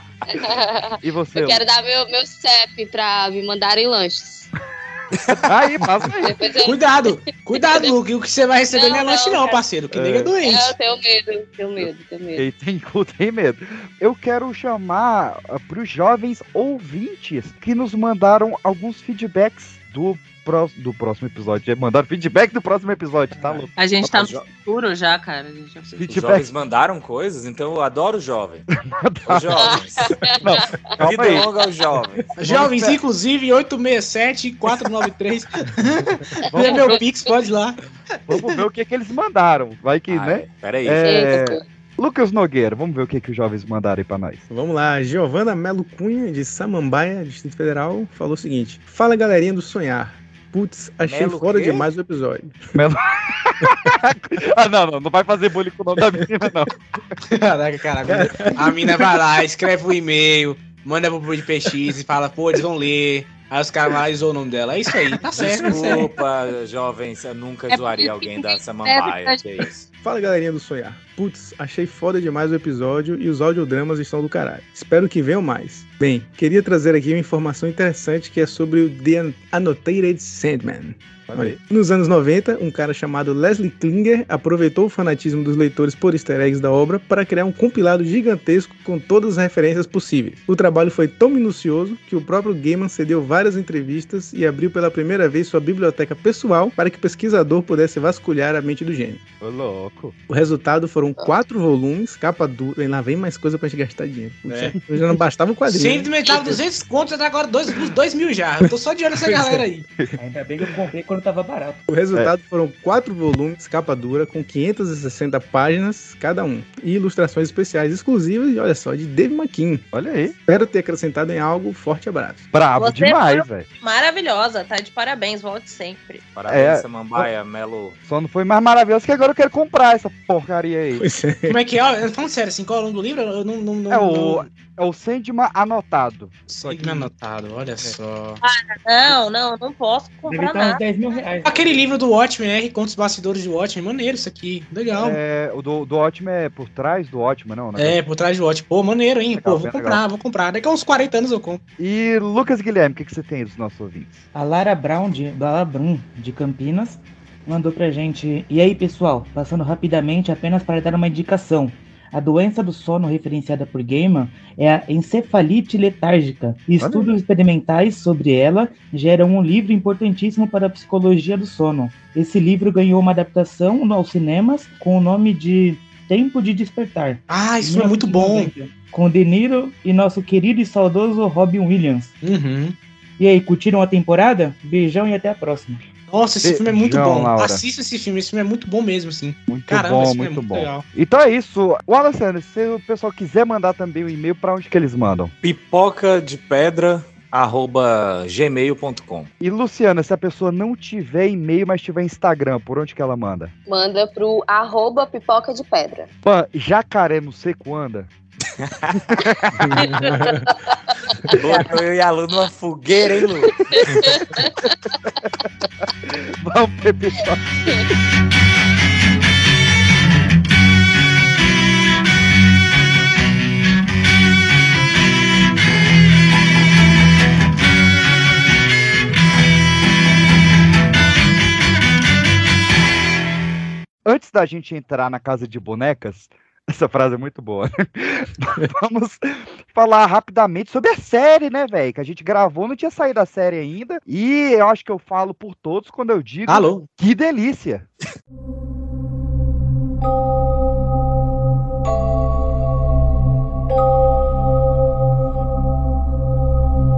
E você? Eu quero dar meu, meu CEP pra me mandarem lanches. Aí, passa aí. Eu, Cuidado, cuidado, Luke. O que você vai receber não, é Não, lanche, não, parceiro. Que É. nega é doente. eu tenho medo, tenho medo, tenho medo. Quem tem cu tem medo. Eu quero chamar para os jovens ouvintes que nos mandaram alguns feedbacks do, pró- do próximo episódio. É, Mandaram feedback do próximo episódio, tá louco? A gente tá no futuro já, cara. A gente já... Os Feedback. jovens mandaram coisas, então eu adoro jovem. Os jovens. Não, calma Vida aí. longa aos jovens. Jovens, Vamos- inclusive, 867-493. é Vamos, meu Pix, pode ir lá. vamos ver o que, que eles mandaram. Vai que, Ai, né? Peraí. É, Eita, Lucas Nogueira, vamos ver o que, que os jovens mandaram aí pra nós. Vamos lá, Giovana Melo Cunha, de Samambaia, Distrito Federal, falou o seguinte: Fala galerinha do Sonhar. Putz, achei Melo foda quê? demais o episódio. ah, não, não, não vai fazer bullying com o nome da menina, não. Caraca, cara. a mina- A mina vai lá, escreve o e-mail, manda pro de PX e fala, pô, eles vão ler. Aí os caras zoam o nome dela. É isso aí, tá certo, tá. Desculpa, jovens, eu nunca É zoaria alguém da Samambaia. deve Que isso? Fala galerinha do Sonhar. Putz, achei foda demais o episódio e os audiodramas estão do caralho. Espero que venham mais. Bem, queria trazer aqui uma informação interessante que é sobre o The An- Annotated Sandman. Olha, nos anos 90, um cara chamado Leslie Klinger aproveitou o fanatismo dos leitores por easter eggs da obra para criar um compilado gigantesco com todas as referências possíveis. O trabalho foi tão minucioso que o próprio Gaiman cedeu várias entrevistas e abriu pela primeira vez sua biblioteca pessoal para que o pesquisador pudesse vasculhar a mente do gênio. Ô, louco. O resultado foram quatro volumes, capa dura. E lá vem mais coisa pra gente gastar dinheiro. É. Já não bastava o quadrinho. Sempre metade 200 contos, até agora 2 mil já. Eu tô só de olho nessa galera aí. Ainda bem que eu comprei quando tava barato. O resultado foram quatro volumes, capa dura, com 560 páginas cada um. E ilustrações especiais exclusivas, e olha só, de Dave McKean. Olha aí. Espero ter acrescentado em algo. Forte abraço. Brabo Você demais, velho. Maravilhosa, tá de parabéns, volte sempre. Parabéns, É. Samambaia, Melo. Só não foi mais maravilhoso que agora eu quero comprar essa porcaria aí. É. Como é que é? Ó, Falando sério, assim, qual é o nome do livro? Eu não. não, não É o, não- é o Sandman anotado. Me anotado, olha só. Não, não, não posso comprar uns nada. 10 mil reais. Aquele livro do Watchmen, R, contra os bastidores do Watchmen, maneiro isso aqui. Legal. É, É, o do, do ótimo é por trás do ótimo, não, né? por trás do Watchmen. Pô, maneiro, hein? Legal, Pô, vou comprar, legal. vou comprar. Daqui a uns 40 anos eu compro. E Lucas Guilherme, o que, que você tem dos nossos ouvintes? A Lara Brown, de, Lara Brum, de Campinas, mandou pra gente. E aí, pessoal, passando rapidamente apenas para dar uma indicação. A doença do sono referenciada por Gaiman é a encefalite letárgica. E Olha estudos experimentais sobre ela geram um livro importantíssimo para a psicologia do sono. Esse livro ganhou uma adaptação aos cinemas com o nome de Tempo de Despertar. Ah, isso é muito bom. 1990, Com De Niro e nosso querido e saudoso Robin Williams. Uhum. E aí, curtiram a temporada? Beijão e até a próxima. Nossa, esse filme é muito bom. Laura. Assista esse filme, esse filme é muito bom mesmo, assim. Muito Caramba, bom, esse filme muito é muito bom. legal. Então é isso. Wallace Anderson, se o pessoal quiser mandar também o e-mail, pra onde que eles mandam? Pipoca de pedra, arroba gmail.com. E Luciana, se a pessoa não tiver e-mail, mas tiver Instagram, por onde que ela manda? Manda pro arroba pipoca de pedra. Pan, jacaré no seco anda? Botou eu e a Lu numa fogueira, hein, Lu? Vamos pro episódio. Antes da gente entrar na casa de bonecas, Essa frase é muito boa. Vamos falar rapidamente sobre a série, né, velho? Que a gente gravou, não tinha saído a série ainda. E eu acho que eu falo por todos quando eu digo Alô? que delícia.